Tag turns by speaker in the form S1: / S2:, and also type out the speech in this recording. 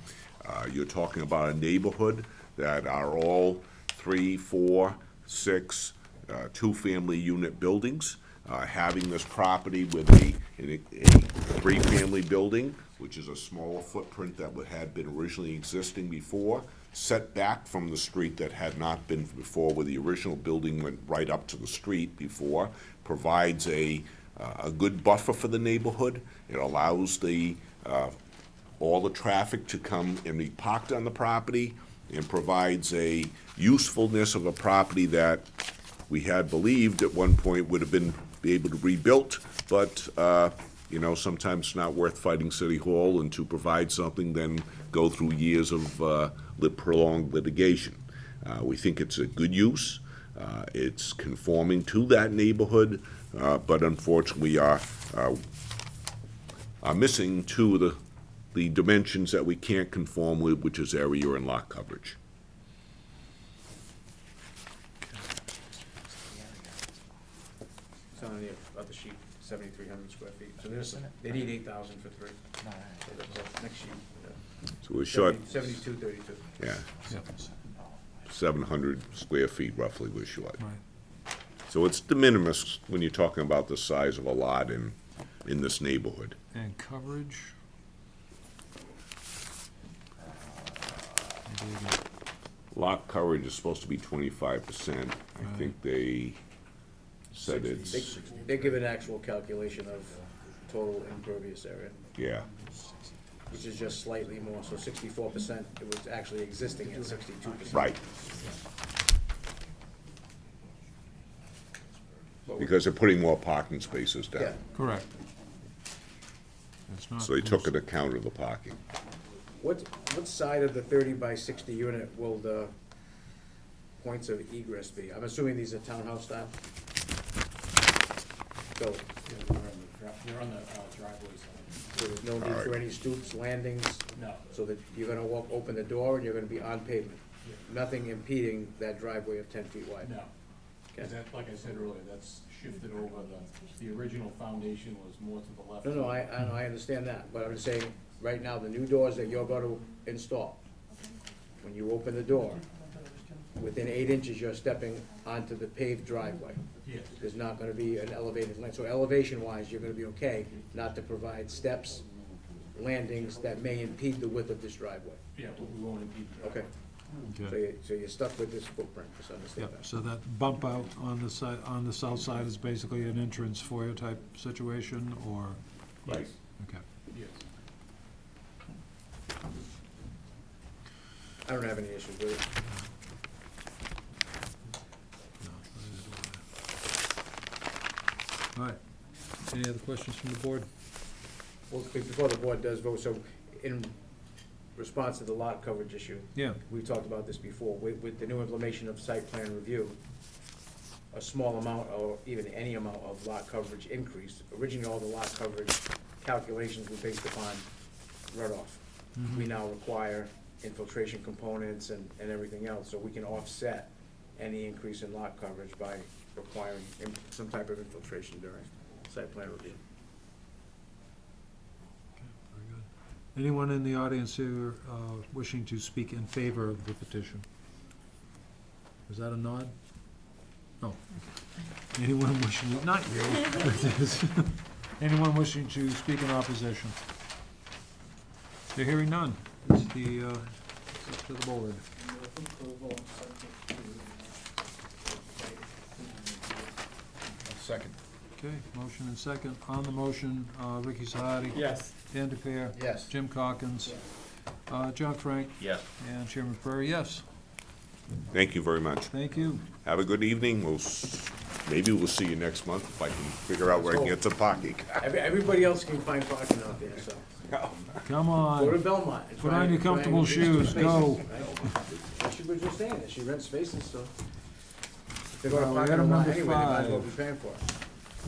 S1: Uh, You're talking about a neighborhood that are all three, four, six, uh, two-family unit buildings. Uh, Having this property with a, a a three-family building, which is a smaller footprint that would- had been originally existing before, set back from the street that had not been before, where the original building went right up to the street before, provides a, uh, a good buffer for the neighborhood. It allows the uh, all the traffic to come and be parked on the property and provides a usefulness of a property that we had believed at one point would have been, be able to rebuilt, but, uh, you know, sometimes it's not worth fighting City Hall and to provide something then go through years of, uh, lit- prolonged litigation. Uh, we think it's a good use. Uh, it's conforming to that neighborhood, uh, but unfortunately, our, our are missing two of the, the dimensions that we can't conform with, which is area and lot coverage.
S2: It's on the other sheet, seventy-three hundred square feet, so there's, they need eight thousand for three. So that's the Next sheet.
S1: So we're short,
S2: Seventy-two thirty-two.
S1: yeah, seven hundred square feet roughly we're short. So it's de minimis when you're talking about the size of a lot in, in this neighborhood.
S3: And coverage? Maybe I can-
S1: Lot coverage is supposed to be twenty-five percent. I think they said
S2: They,
S1: it's,
S2: they give an actual calculation of total impervious area,
S1: yeah,
S2: which is just slightly more, so sixty-four percent, it was actually existing at sixty-two percent.
S1: right. Because they're putting more parking spaces down.
S2: Yeah,
S3: Correct. It's not
S1: So they took
S3: close.
S1: an account of the parking.
S2: what, what side of the thirty by sixty unit will the points of egress be? I'm assuming these are townhouse style? So,
S4: Yeah, they're on the dri- They're on the uh, driveway side.
S2: so there's no need for any stoops, landings,
S4: No.
S2: so that you're gonna walk, open the door, and you're gonna be on pavement. Nothing impeding that driveway of ten feet wide.
S4: No. Because that, like I said earlier, that's shifted over the, the original foundation was more to the left.
S2: No, no, I, I, know, I understand that, but I'm just saying, right now, the new doors that you're gonna install, when you open the door, within eight inches, you're stepping onto the paved driveway.
S4: Yes,
S2: There's not gonna be an elevated land, so elevation-wise, you're gonna be okay not to provide steps, landings that may impede the width of this driveway,
S4: yeah, but we won't impede the driveway.
S2: okay? So
S3: Okay.
S2: you, so you're stuck with this footprint, just understand
S3: Yep,
S2: that.
S3: so that bump out on the side, on the south side is basically an entrance foyer type situation, or?
S4: Yes,
S3: Okay.
S4: yes.
S2: I don't have any issues with it.
S3: No, that is All right. Any other questions from the board?
S2: Well, be- before the board does vote, so in response to the lot coverage issue,
S3: Yeah,
S2: we talked about this before, with, with the new implementation of site plan review, a small amount or even any amount of lot coverage increase, originally all the lot coverage calculations were based upon runoff. We now require infiltration components and, and everything else, so we can offset any increase in lot coverage by requiring im- some type of infiltration during site plan review.
S3: Okay, very good. Anyone in the audience here uh, wishing to speak in favor of the petition? Was that a nod? No. Anyone wishing, not you. Anyone wishing to speak in opposition? They're hearing none. It's the, uh, it's up to the board.
S4: Second.
S3: Okay, motion and second. On the motion, uh, Ricky Sahadi.
S4: Yes.
S3: Dan DePere.
S2: Yes.
S3: Jim Calkins. Uh, John Frank.
S4: Yes.
S3: And Chairman Prairie, yes.
S1: Thank you very much.
S3: Thank you.
S1: Have a good evening. We'll, s- maybe we'll see you next month if I can figure out where I can get some parking.
S2: Every, everybody else can find parking out there, so,
S3: Come
S2: go to
S3: on.
S2: Belmont. and
S3: Put
S2: try
S3: on
S2: and-
S3: your
S2: try and
S3: comfortable
S2: reduce the
S3: shoes, go.
S2: spaces, right? She was just saying that, she rents spaces, so. If They're
S3: Well,
S2: gonna
S3: we
S2: park
S3: got
S2: in a
S3: a
S2: lot
S3: number
S2: anyway, they might as well be
S3: five.
S2: paying for it.